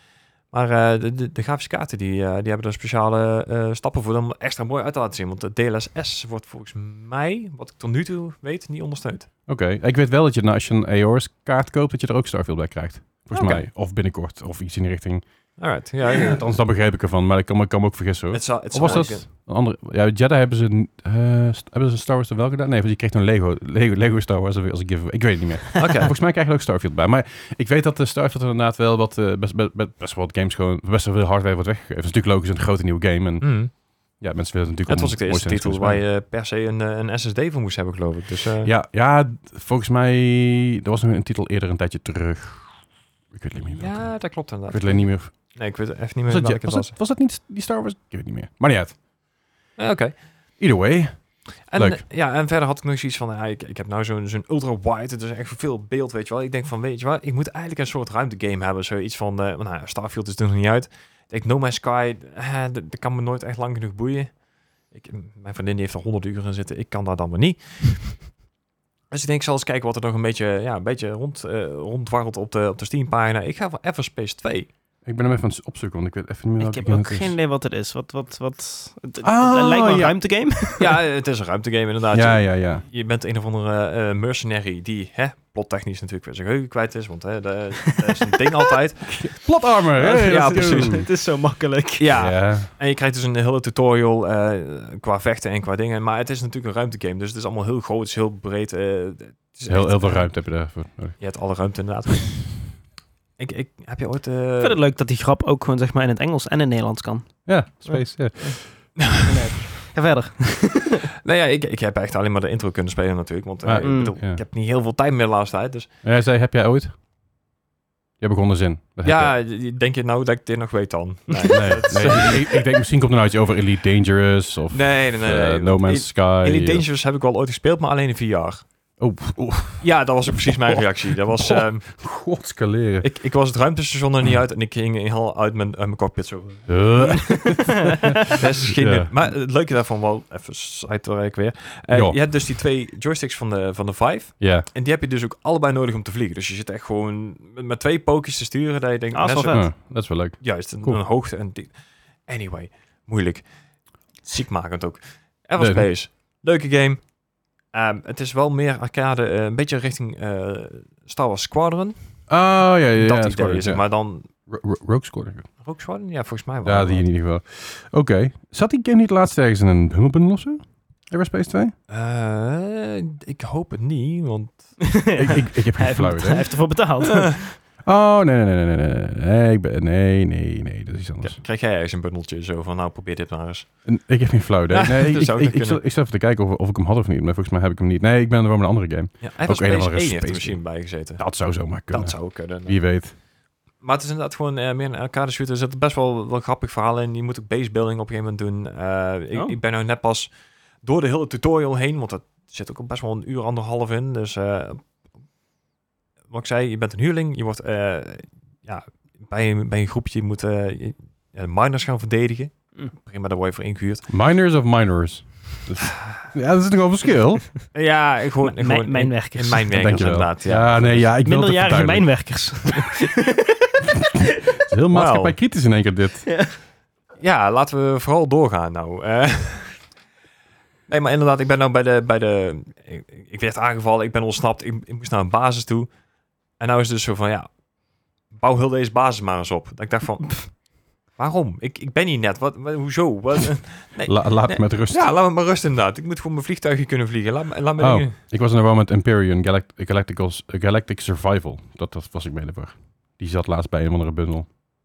Maar eh, de, de, de grafische kaarten, die, eh, die hebben daar speciale eh, stappen voor om het extra mooi uit te laten zien. Want de DLSS wordt volgens mij, wat ik tot nu toe weet, niet ondersteund. Oké, ik weet wel dat je nou, als je een EOS kaart koopt, dat je er ook Starfield bij krijgt. Volgens Oké. mij. Of binnenkort, of iets in die richting. Alright, ja. ja. Althans, dat begreep ik ervan, maar ik kan, me- ik kan me ook vergissen hoor. Het zal, het Of was zal- dat een andere... Ja, Jedi hebben ze, een, eh, st- hebben ze Star Wars er wel gedaan? Nee, want je kreeg toen Lego, Lego, Lego Star Wars als een giveaway. Ik weet het niet meer. Oké. Volgens mij krijg je er ook Starfield bij. Maar ik weet dat de Starfield inderdaad wel wat, eh, best, best, best, best wel wat games gewoon... Best wel veel hardware wordt weggegeven. Het is natuurlijk logisch, een grote nieuwe game. En Hmm. ja, mensen willen het natuurlijk... Het om was ook de Mm. mooi eerste te titel spelen. waar je per se een, eh, een SSD voor moest hebben, geloof ik. Dus, eh, Ja, ja, d- volgens mij... Er was nog een titel eerder een tijdje terug. Ik weet het niet meer. welke. ja, dat klopt Ik inderdaad. weet alleen niet meer Nee, ik weet even niet meer Was dat, welke was, het was. dat, was dat niet die Star Wars? Ik weet het niet meer. Maar niet uit. Eh, Oké. Either way. En, Leuk. eh, Ja, en verder had ik nog zoiets van, ja, ik, ik heb nou zo'n zo'n ultra-wide, het is echt veel beeld, weet je wel. Ik denk van, weet je wel, ik moet eigenlijk een soort ruimtegame hebben. Zoiets van, eh, nou, Starfield is er nog niet uit. Ik denk, No Man's Sky, eh, dat dat kan me nooit echt lang genoeg boeien. Ik, mijn vriendin die heeft er 100 uur in zitten, ik kan daar dan maar niet. Dus ik denk, ik zal eens kijken wat er nog een beetje, ja, een beetje rond, eh rondwarrelt op de, op de Steam-pagina. Ik ga voor Everspace 2. Ik ben hem even aan het opzoeken, want ik weet even niet meer Ik welke heb game ook het is. geen idee wat het is. Wat, wat, wat... Het, het- Ah, het lijkt wel een ja. ruimtegame. dus. ja, het is een ruimtegame inderdaad. Ja, ja, ja. je bent een of andere eh, mercenary die, hè, plottechnisch natuurlijk weer zijn geheugen kwijt is, want hè, dat dat is een ding altijd. Plot armor! hey, Ja, dat is- precies. Oeh. het is zo makkelijk. Ja, Ja. en je krijgt dus een hele tutorial eh, qua vechten en qua dingen, maar het is natuurlijk een ruimtegame, dus het is allemaal heel groot, het is heel breed. eh, het is Heel, echt- eh, heel veel ruimte heb je daarvoor nodig. Je hebt alle ruimte inderdaad. ik, ik, heb je ooit... eh, Ik vind het leuk dat die grap ook gewoon zeg maar in het Engels en in het Nederlands kan. Ja, space, ja. Ga verder. nou ja, ik, ik heb echt alleen maar de intro kunnen spelen natuurlijk, want eh, Ah, ik, mm, bedoel, ja. ik heb niet heel veel tijd meer de laatste tijd, dus En hij zei, heb jij ooit? Jij begon de zin. Dat heb ja, jij. je- denk je nou dat ik dit nog weet dan? Nee, Nee, nee, ik, ik denk misschien komt er nou iets over Elite Dangerous of nee, nee. nee, eh, nee. No Man's Sky. eh. Elite of- Dangerous heb ik wel ooit gespeeld, maar alleen in VR. Oh, oh, Ja, dat was ook precies mijn reactie. Dat was, ehm, godskaleren. ik, ik was het ruimtestation er niet uit en ik ging heel uit mijn, uit mijn cockpit zo. Eh, Dat is geen, Ja. Maar het leuke daarvan wel, even sidetrack weer. Eh, Ja. je hebt dus die twee joysticks van de, van de Vive Ja. en die heb je dus ook allebei nodig om te vliegen. Dus je zit echt gewoon met, met twee pookjes te sturen dat je denkt, Ah, is wel net zo- vet. Oh, Dat is wel leuk. juist, een, Cool. een hoogte en die. Anyway, moeilijk. Ziekmakend ook. Leuk, Ever hè? Space, leuke game. Ehm, het is wel meer arcade, eh, een beetje richting eh, Star Wars Squadron. Oh, ja, ja, ja. dat idee, Squadron, zeg ja. maar. Dan Ro- ro- Rogue Squadron. Rogue Squadron? Ja, volgens mij wel. Ja, die in ieder geval. Oké. Zat die game niet laatst ergens in een Humble Bundle of zo? Everspace 2? Eh, ik hoop het niet, want... ik, ik, ik heb hij, geen heeft, flauw hij idee. heeft ervoor betaald. Oh, nee, nee, nee, nee, nee, nee. Nee, ik ben, nee, nee, nee, dat is iets anders. Krijg jij ergens een bundeltje zo van, nou probeer dit maar eens. En Ik heb geen flauw idee. Ja, Nee, dat ik, zou ik, nog ik, zat, kunnen. ik zat even te kijken of, of ik hem had of niet, maar volgens mij heb ik hem niet. Nee, ik ben er wel met een andere game. Ja, hij was een of Space andere 1 heeft er space- misschien bij gezeten. Dat zou zomaar kunnen. Dat zou kunnen. Wie weet. Maar het is inderdaad gewoon eh, meer een arcade shooter. Er zitten best wel, wel grappig verhalen in. Je moet ook base building op een gegeven moment doen. Eh, ik, Oh. ik ben nou net pas door de hele tutorial heen, want dat zit ook al best wel een uur, anderhalf in. Dus eh, wat ik zei, je bent een huurling. Je wordt eh, ja, bij, een, bij een groepje, je moet eh, je- ja, miners gaan verdedigen. Mm. Prima, daar word je voor ingehuurd. Miners of minors? Dat is- ja, dat is toch wel verschil? Ja, gewoon, Mijn- gewoon in, mijnwerkers. in mijnwerkers Dankjewel. inderdaad. Ja. Ja, nee, ja, ik wil het even Minderjarige duidelijk. mijnwerkers. Het is Heel Wauw. maatschappij kritisch in één keer dit. Ja, laten we vooral doorgaan nou. Eh, nee, maar inderdaad, ik ben nou bij de... Bij de ik, ik werd aangevallen, ik ben ontsnapt, ik, ik moest naar een basis toe. En nou is het dus zo van, ja, bouw heel deze basis maar eens op. Dat ik dacht van, pff, waarom? Ik, ik ben hier net, wat, wat- hoezo? Wat, Nee, La- laat nee. het met rust. ja, laat me maar rust inderdaad. Ik moet gewoon mijn vliegtuigje kunnen vliegen. Laat, me- laat me Oh. dingen- Ik was in een wel met Empyrean Galact Galacticals- Galactic Survival. Dat, dat was ik mede voor. Die zat laatst bij een of andere bundel.